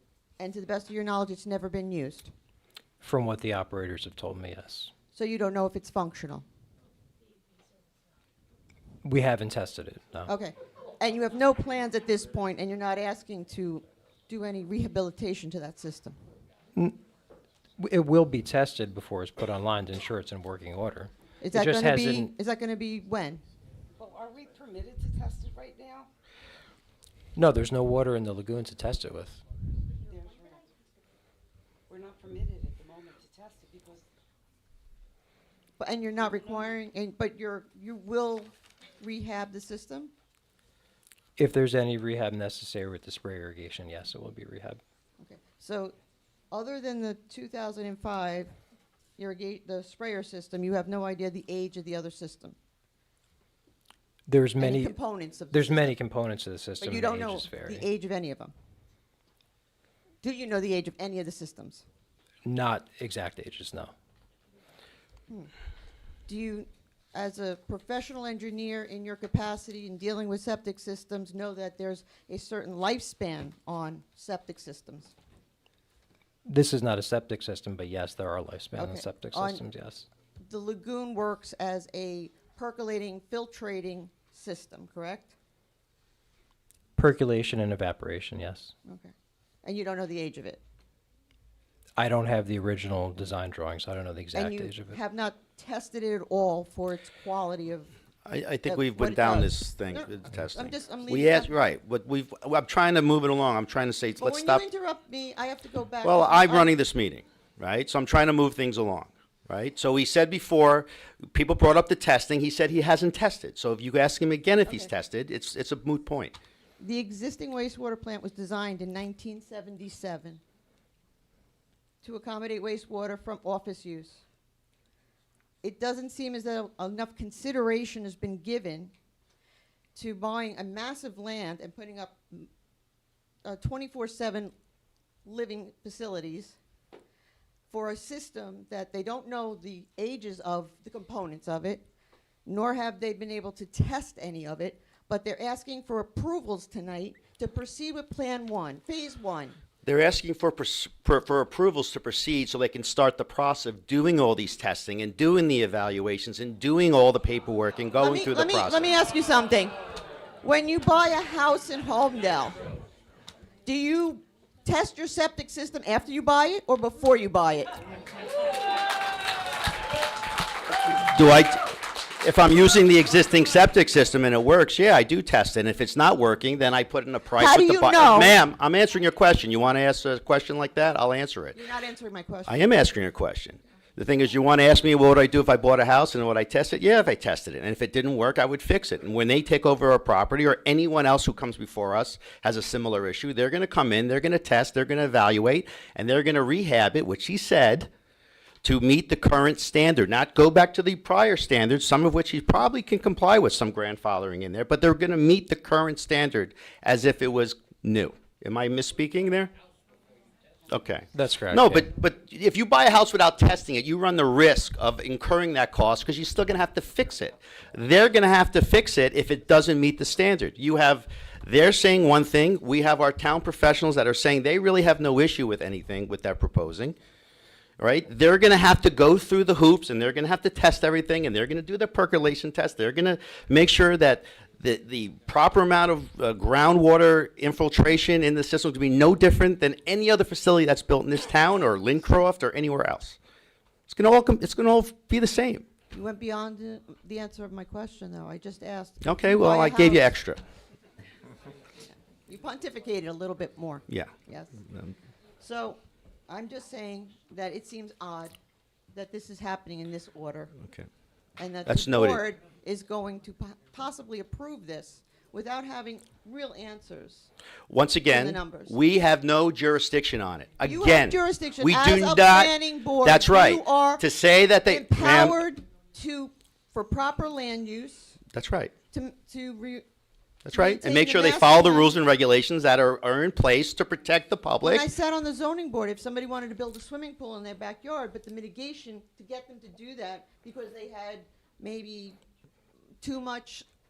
And to the best of your knowledge, it's never been used. from what the operators have told me, yes. So you don't know if it's functional. We haven't tested it, no. Okay. And you have no plans at this point, and you're not asking to do any rehabilitation to that system. W- It will be tested before it's put online to ensure it's in working order. Is It that just going to be, hasn't- is that going to be when? Well, are we permitted to test it right now? No, there's no water in the lagoon to test it with. There's your- We're not permitted at the moment to test it because But- And you're not requiring, and, but you're, you will rehab the system? If there's any rehab necessary with the spray irrigation, yes, it will be rehab. Okay. So other than the 2005 irrigate, the sprayer system, you have no idea the age of the other system? There's Any many, components of the there's system? many components to the system. But you and the don't know ages vary. the age of any of them? Do you know the age of any of the systems? Not exact ages, no. Do you, as a professional engineer in your capacity in dealing with septic systems, know that there's a certain lifespan on septic systems? This is not a septic system, but yes, there are lifespan in Okay, septic on- systems, yes. The lagoon works as a percolating, filtrating system, correct? Percolation and evaporation, yes. Okay. And you don't know the age of it? I don't have the original design drawing, so I don't know the exact And age you of it. have not tested it at all for its quality of, I, I think Of we've what went it down does. this thing, No, with I'm testing. just- I'm leaving We asked, that- right, but we've, well, I'm trying to move it along, I'm trying to say, but let's when you stop. interrupt me, I have to go back. Well, to the I'm other- running this meeting, right, so I'm trying to move things along, right? So he said before, people brought up the testing, he said he hasn't tested. So if you ask him again if he's Okay. tested, it's, it's a moot point. The existing wastewater plant was designed in 1977 to accommodate wastewater from office use. It doesn't seem as though enough consideration has been given to buying a massive land and putting up mm, uh, 24/7 living facilities for a system that they don't know the ages of the components of it, nor have they been able to test any of it, but they're asking for approvals tonight to proceed with Plan One, Phase One. They're asking for, pers- for, for approvals to proceed so they can start the process of doing all these testing and doing the evaluations and doing all the paperwork and Let going me- through the let me- process. Let me ask you something. When you buy a house in Holmdel, do you test your septic system after you buy it or before you buy it? Do I, if I'm using the existing septic system and it works, yeah, I do test it. And if it's not working, then I put in a price How with do the you bu- know? Ma'am, I'm answering your question. You want to ask a question like that? I'll answer it. You're not answering my question. I am answering your question. The thing is, you want to ask me what would I do if I bought a house and would I test it? Yeah, if I tested it. And if it didn't work, I would fix it. And when they take over our property or anyone else who comes before us has a similar issue, they're going to come in, they're going to test, they're going to evaluate, and they're going to rehab it, which he said to meet the current standard, not go back to the prior standards, some of which he probably can comply with some grandfathering in there, but they're going to meet the current standard as if it was new. Am I misspeaking there? Okay. That's correct, No, yeah. but but if you buy a house without testing it, you run the risk of incurring that cost because you're still going to have to fix it. They're going to have to fix it if it doesn't meet the standard. You have they're saying one thing, we have our town professionals that are saying they really have no issue with anything with that proposing right? They're going to have to go through the hoops and they're going to have to test everything and they're going to do the percolation test. They're going to make sure that the, the proper amount of uh, groundwater infiltration in the system is going to be no different than any other facility that's built in this town or Lincroft or anywhere else. It's going to all com- it's going to all be the same. You went beyond the, the answer of my question, though. I just asked. Okay, you well buy a I gave you house- extra. You pontificated a little bit more. Yeah. Yes. So I'm just saying that it seems odd that this is happening in this order Okay. and that That's the noted. board is going to po- possibly approve this without having real answers. Once again, numbers. we have no jurisdiction on it. You Again, have jurisdiction we as do a not. planning board. That's right. You are to say that they ma'am, Empowered to, for proper land use, That's right. to, to re. That's right. maintain And make the sure they master follow the plan. rules and regulations that are, are in place to protect the public. When I sat on the zoning board, if somebody wanted to build a swimming pool in their backyard, but the mitigation to get them to do that because they had maybe too much